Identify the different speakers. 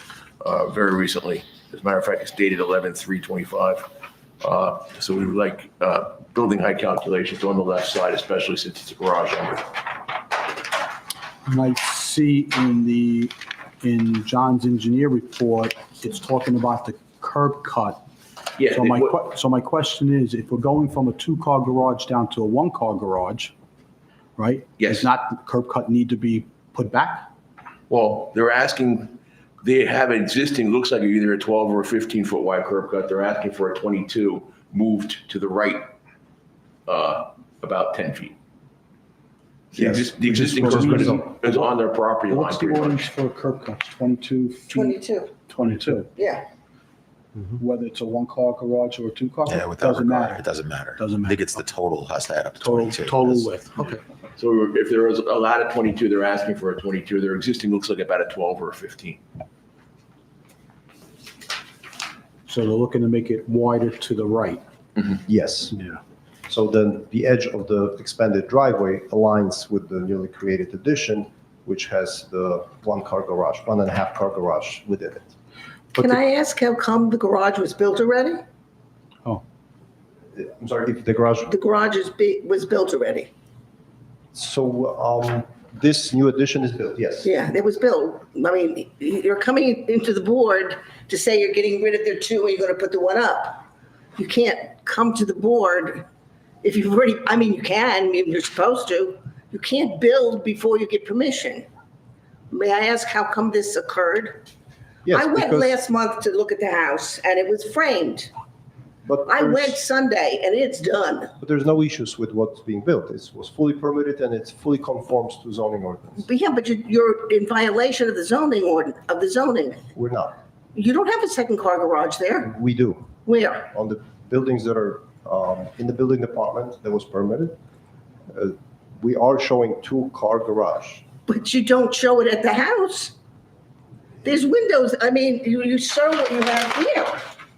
Speaker 1: uh, very recently. As a matter of fact, it's dated eleven three twenty-five. Uh, so we would like, uh, building height calculations on the left side, especially since it's a garage under.
Speaker 2: And I see in the, in John's engineer report, it's talking about the curb cut.
Speaker 1: Yeah,
Speaker 2: So my,
Speaker 1: what-
Speaker 2: que- so my question is, if we're going from a two-car garage down to a one-car garage, right?
Speaker 1: Yes.
Speaker 2: Does not the curb cut need to be put back?
Speaker 1: Well, they're asking, they have an existing, looks like either a 12 or a 15 foot wide curb cut. They're asking for a 22 moved to the right uh, about 10 feet. The
Speaker 2: Yes,
Speaker 1: exist- the
Speaker 2: which is
Speaker 1: existing
Speaker 2: what
Speaker 1: curb
Speaker 2: it
Speaker 1: cut
Speaker 2: is.
Speaker 1: is- is on their property line
Speaker 2: What's the
Speaker 1: pretty
Speaker 2: ordinance
Speaker 1: much.
Speaker 2: for curb cuts, 22 feet?
Speaker 3: 22,
Speaker 2: 22.
Speaker 3: yeah.
Speaker 2: Whether it's a one-car garage or a two-car?
Speaker 4: Yeah, without
Speaker 2: Doesn't
Speaker 4: regard,
Speaker 2: matter.
Speaker 4: it doesn't matter.
Speaker 2: Doesn't
Speaker 4: I
Speaker 2: matter.
Speaker 4: think it's the total has to add up to
Speaker 2: Total,
Speaker 4: 22.
Speaker 2: total
Speaker 4: That's-
Speaker 2: width, okay.
Speaker 1: So if there was a lot of 22, they're asking for a 22. Their existing looks like about a 12 or a 15.
Speaker 2: So they're looking to make it wider to the right.
Speaker 5: Yes.
Speaker 2: Yeah.
Speaker 5: So then the edge of the expanded driveway aligns with the newly created addition, which has the one-car garage, one and a half car garage within it.
Speaker 2: But
Speaker 3: Can
Speaker 2: the-
Speaker 3: I ask how come the garage was built already?
Speaker 5: I'm sorry, if the garage,
Speaker 3: The garage is, be- was built already.
Speaker 5: so um, this new addition is built, yes.
Speaker 3: Yeah, it was built. I mean, you're coming into the board to say you're getting rid of the two and you're going to put the one up. You can't come to the board if you've already, I mean, you can, you're supposed to. You can't build before you get permission. May I ask how come this occurred?
Speaker 5: Yes,
Speaker 3: I went
Speaker 5: because-
Speaker 3: last month to look at the house and it was framed.
Speaker 5: but
Speaker 3: I
Speaker 5: there's-
Speaker 3: went Sunday and it's done.
Speaker 5: But there's no issues with what's being built. It was fully permitted and it fully conforms to zoning ordinance.
Speaker 3: But yeah, but you- you're in violation of the zoning ordin, of the zoning.
Speaker 5: We're not.
Speaker 3: You don't have a second car garage there.
Speaker 5: We do.
Speaker 3: Where?
Speaker 5: on the buildings that are um, in the building department that was permitted, uh, we are showing two-car garage.
Speaker 3: But you don't show it at the house. There's windows, I mean, you, you show what you have here.